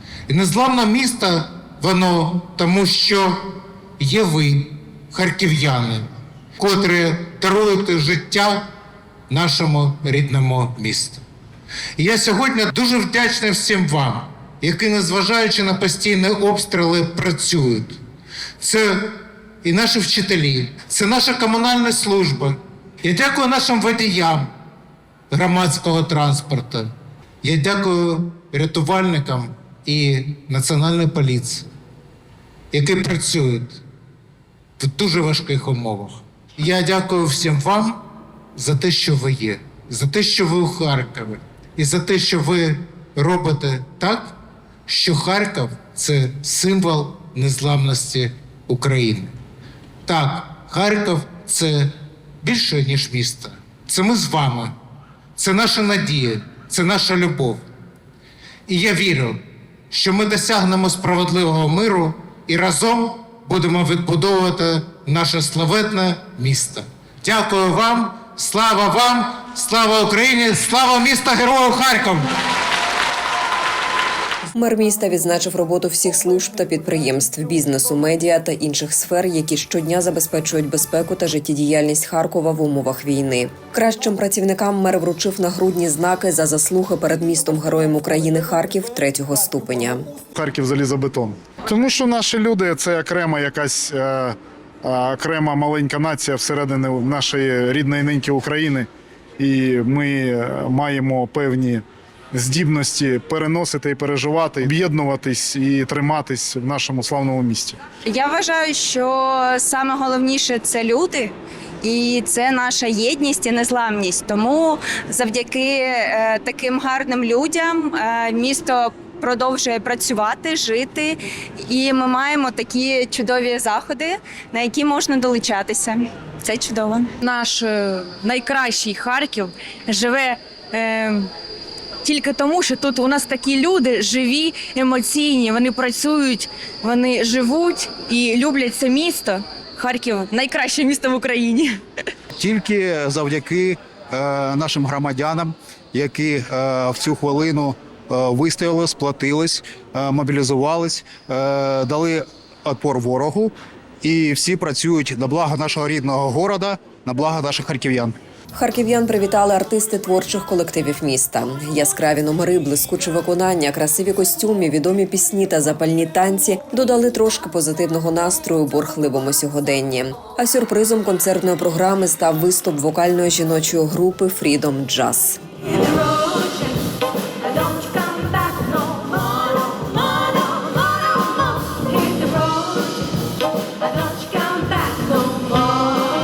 І незламне місто воно тому, що є ви, харків'яни, котрі даруєте життя нашому рідному місту. І я сьогодні дуже вдячний всім вам, які, незважаючи на постійні обстріли, працюють. Це і наші вчителі, це наша комунальна служба. Я дякую нашим водіям громадського транспорту. Я дякую рятувальникам і Національній поліції, які працюють в дуже важких умовах. Я дякую всім вам за те, що ви є, за те, що ви у Харкові, і за те, що ви робите так, що Харків це символ незламності України. Так, Харків це більше, ніж місто. Це ми з вами. Це наша надія, це наша любов. І я вірю, що ми досягнемо справедливого миру і разом будемо відбудовувати наше славетне місто. Дякую вам, слава вам, слава Україні, слава міста Герою Харків! Мер міста відзначив роботу всіх служб та підприємств, бізнесу, медіа та інших сфер, які щодня забезпечують безпеку та життєдіяльність Харкова в умовах війни. Кращим працівникам мер вручив нагрудні знаки за заслуги перед містом Героєм України Харків третього ступеня. Харків залізобетон. Тому що наші люди це окрема якась е, е, окрема маленька нація всередині нашої рідної неньки України, і ми е, маємо певні здібності переносити і переживати, об'єднуватись і триматись в нашому славному місті. Я вважаю, що саме головніше це люди. І це наша єдність і незламність. Тому завдяки е, таким гарним людям е, місто продовжує працювати, жити, і ми маємо такі чудові заходи, на які можна долучатися. Це чудово. наш е, найкращий Харків живе е, тільки тому, що тут у нас такі люди живі, емоційні. Вони працюють, вони живуть і люблять це місто. Харків найкраще місто в Україні. тільки завдяки е, нашим громадянам, які е, в цю хвилину е, вистояли, сплатились, е, мобілізувались, е, дали отпор ворогу, і всі працюють на благо нашого рідного города, на благо наших харків'ян. Харків'ян привітали артисти творчих колективів міста. Яскраві номери, блискуче виконання, красиві костюми, відомі пісні та запальні танці додали трошки позитивного настрою у бурхливому сьогоденні. А сюрпризом концертної програми став виступ вокальної жіночої групи Freedom Jazz.